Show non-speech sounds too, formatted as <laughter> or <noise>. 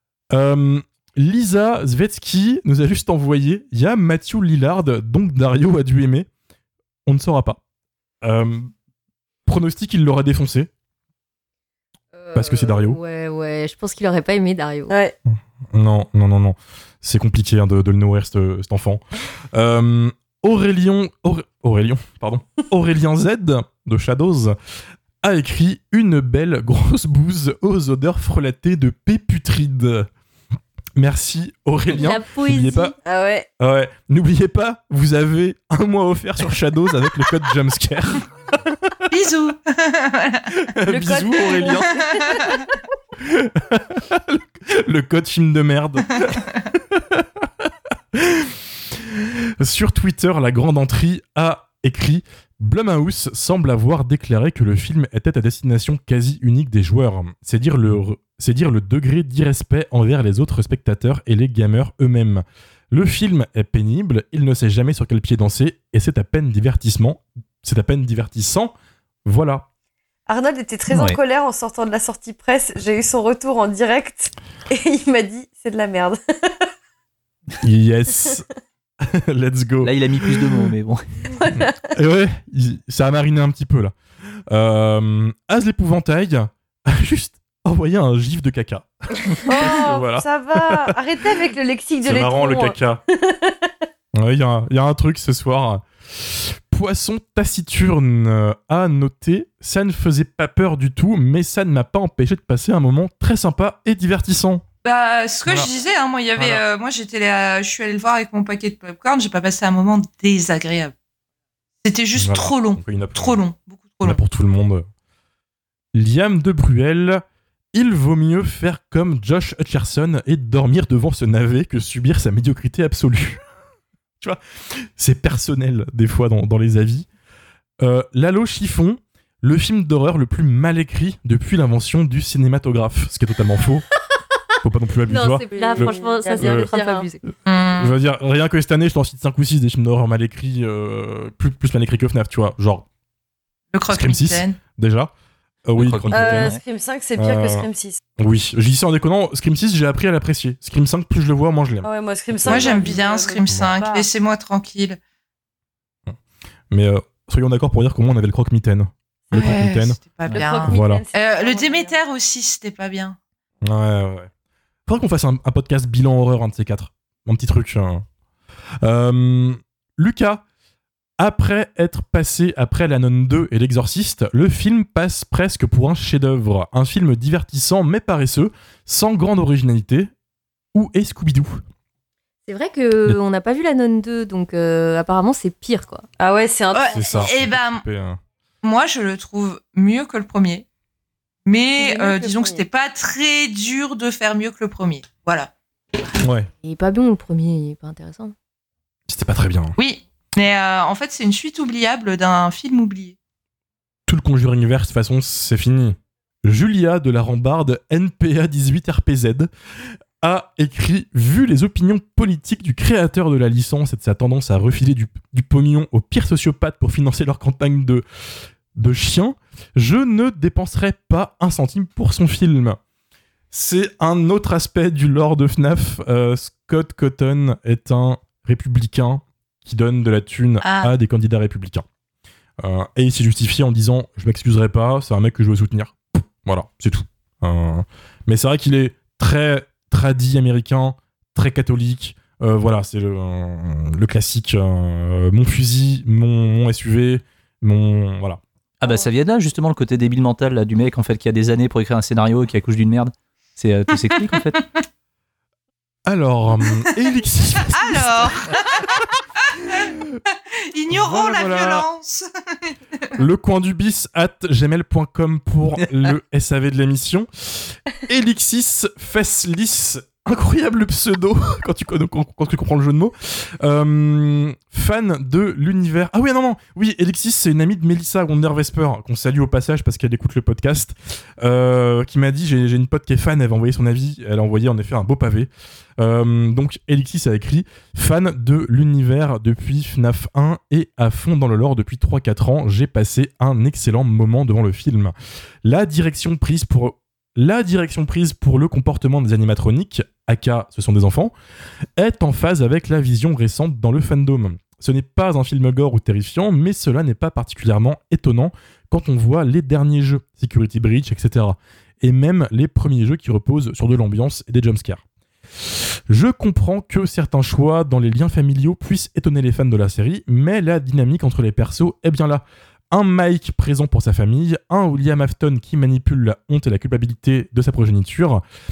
Euh, Lisa Zvetsky nous a juste envoyé il y a Matthew Lillard, donc Dario a dû aimer. On ne saura pas. Euh, pronostic, il l'aura défoncé. Parce que c'est Dario. Ouais, ouais, je pense qu'il aurait pas aimé Dario. Ouais. Non, non, non, non. C'est compliqué hein, de, de le nourrir, ce- cet enfant. Euh, Aurélien, Auré- Aurélien, pardon. <laughs> Aurélien Z de Shadows a écrit une belle grosse bouse aux odeurs frelatées de péputride. Merci Aurélien. La poésie. N'oubliez pas, Ah ouais. ah ouais, n'oubliez pas, vous avez un mois offert sur Shadows avec le code Jumpscare. <laughs> Bisous. <laughs> Le Bisous code- Aurélien. <laughs> le code film de merde. Sur Twitter, la grande entrée a écrit Blumhouse semble avoir déclaré que le film était à destination quasi unique des joueurs. C'est dire le, c'est dire le degré d'irrespect envers les autres spectateurs et les gamers eux-mêmes. Le film est pénible, il ne sait jamais sur quel pied danser, et c'est à peine divertissement. C'est à peine divertissant. Voilà. Arnold était très en colère en sortant de la sortie presse. J'ai eu son retour en direct et il m'a dit c'est de la merde. Yes. <laughs> <laughs> Let's go. Là, il a mis plus de mots, mais bon. <laughs> Et ouais, il- ça a mariné un petit peu là. Euh, Az l'épouvantail a <laughs> juste envoyé un gif de caca. Oh, Voilà. ça va. Arrêtez avec le lexique de C'est marrant le caca. Ouais, Il y, a un- il y a un truc ce soir. Poisson taciturne a noté Ça ne faisait pas peur du tout, mais ça ne m'a pas empêché de passer un moment très sympa et divertissant. Bah, ce que Voilà. je disais, hein, moi, il y avait, Voilà. euh, moi, j'étais là, je suis allée le voir avec mon paquet de popcorn, j'ai pas passé un moment désagréable. C'était juste Voilà. trop long, Donc, il y en a pour- trop long, beaucoup il y trop en a long. pour tout le monde. Liam de Bruel. Il vaut mieux faire comme Josh Hutcherson et dormir devant ce navet que subir sa médiocrité absolue. <laughs> tu vois, c'est personnel des fois dans, dans les avis. Euh, Lalo Chiffon, le film d'horreur le plus mal écrit depuis l'invention du cinématographe, ce qui est totalement faux. <laughs> Faut pas non plus abuser. Non, là, Le- franchement, ça, c'est pas abuser. Hum. Je veux dire, rien que cette année, je t'en cite 5 ou 6 des films d'horreur mal écrits, euh, plus, plus mal écrits que FNAF, tu vois. Genre, Le Scream 6. mitaine. déjà. Euh, oui. Euh. Scream 5, c'est pire Euh, que Scream 6. Oui, je dis ça en déconnant. Scream 6, j'ai appris à l'apprécier. Scream 5, plus je le vois, moins je l'aime. Ah ouais, moi, Scream 5. Moi, j'ai j'aime bien Scream 5, Bah. laissez-moi tranquille. Mais euh, soyons d'accord pour dire qu'au moins on avait le croque-mitaine. Le Ouais, croque-mitaine. C'était pas Le bien. Voilà. Euh, le. Déméter aussi, c'était pas bien. Ouais, ouais. Faudrait qu'on fasse un, un podcast bilan horreur, un de ces quatre. Un petit truc. hein. Euh, Lucas, après être passé après La Nonne 2 et L'Exorciste, le film passe presque pour un chef-d'œuvre. Un film divertissant mais paresseux, sans grande originalité. Où est Scooby-Doo? C'est vrai que on n'a pas vu la nonne 2, donc euh, apparemment c'est pire quoi. Ah ouais, c'est un. Ouais, C'est ça. Et ben, Coupé, hein. moi, je le trouve mieux que le premier. Mais euh, que disons que premier. c'était pas très dur de faire mieux que le premier. Voilà. Ouais, Il est pas bon le premier, il est pas intéressant. c'était pas très bien. Oui, mais euh, en fait, c'est une suite oubliable d'un film oublié. Tout le Conjuring verse, de toute façon, c'est fini. Julia de la Rambarde NPA 18 RPZ a écrit Vu les opinions politiques du créateur de la licence et de sa tendance à refiler du, du pognon aux pires sociopathes pour financer leur campagne de, de chiens, je ne dépenserai pas un centime pour son film. C'est un autre aspect du lore de FNAF. Euh, Scott Cotton est un républicain qui donne de la thune Ah. à des candidats républicains. Euh, et il s'est justifié en disant Je m'excuserai pas, c'est un mec que je veux soutenir. Voilà, c'est tout. Euh, mais c'est vrai qu'il est très tradi américain, très catholique. Euh, voilà, c'est le, le classique mon fusil, mon, mon SUV, mon. Voilà. Ah bah ça vient de là justement le côté débile mental là, du mec en fait qui a des années pour écrire un scénario et qui accouche d'une merde. C'est euh, tout s'explique en fait. <laughs> Alors, <laughs> euh, Elixir. Alors <laughs> Ignorons Voilà, la voilà. violence le coin du bis at gmail.com pour le SAV de l'émission. Elixis Feslis, incroyable pseudo <laughs> quand tu, comprends le jeu de mots. Euh, fan de l'univers. Ah oui, non, non, oui, Elixis, c'est une amie de Melissa Wondervesper, qu'on salue au passage parce qu'elle écoute le podcast, euh, qui m'a dit j'ai une pote qui est fan, elle va envoyer son avis. Elle a envoyé en effet un beau pavé. Euh, donc Elixis a écrit fan de l'univers depuis FNAF 1 et à fond dans le lore depuis 3-4 ans, j'ai passé un excellent moment devant le film. La direction prise pour la direction prise pour le comportement des animatroniques, aka ce sont des enfants, est en phase avec la vision récente dans le fandom. Ce n'est pas un film gore ou terrifiant, mais cela n'est pas particulièrement étonnant quand on voit les derniers jeux, Security Breach, etc. Et même les premiers jeux qui reposent sur de l'ambiance et des jumpscares. Je comprends que certains choix dans les liens familiaux puissent étonner les fans de la série, mais la dynamique entre les persos est bien là. Un Mike présent pour sa famille, un William Afton qui manipule la honte et la culpabilité de sa progéniture,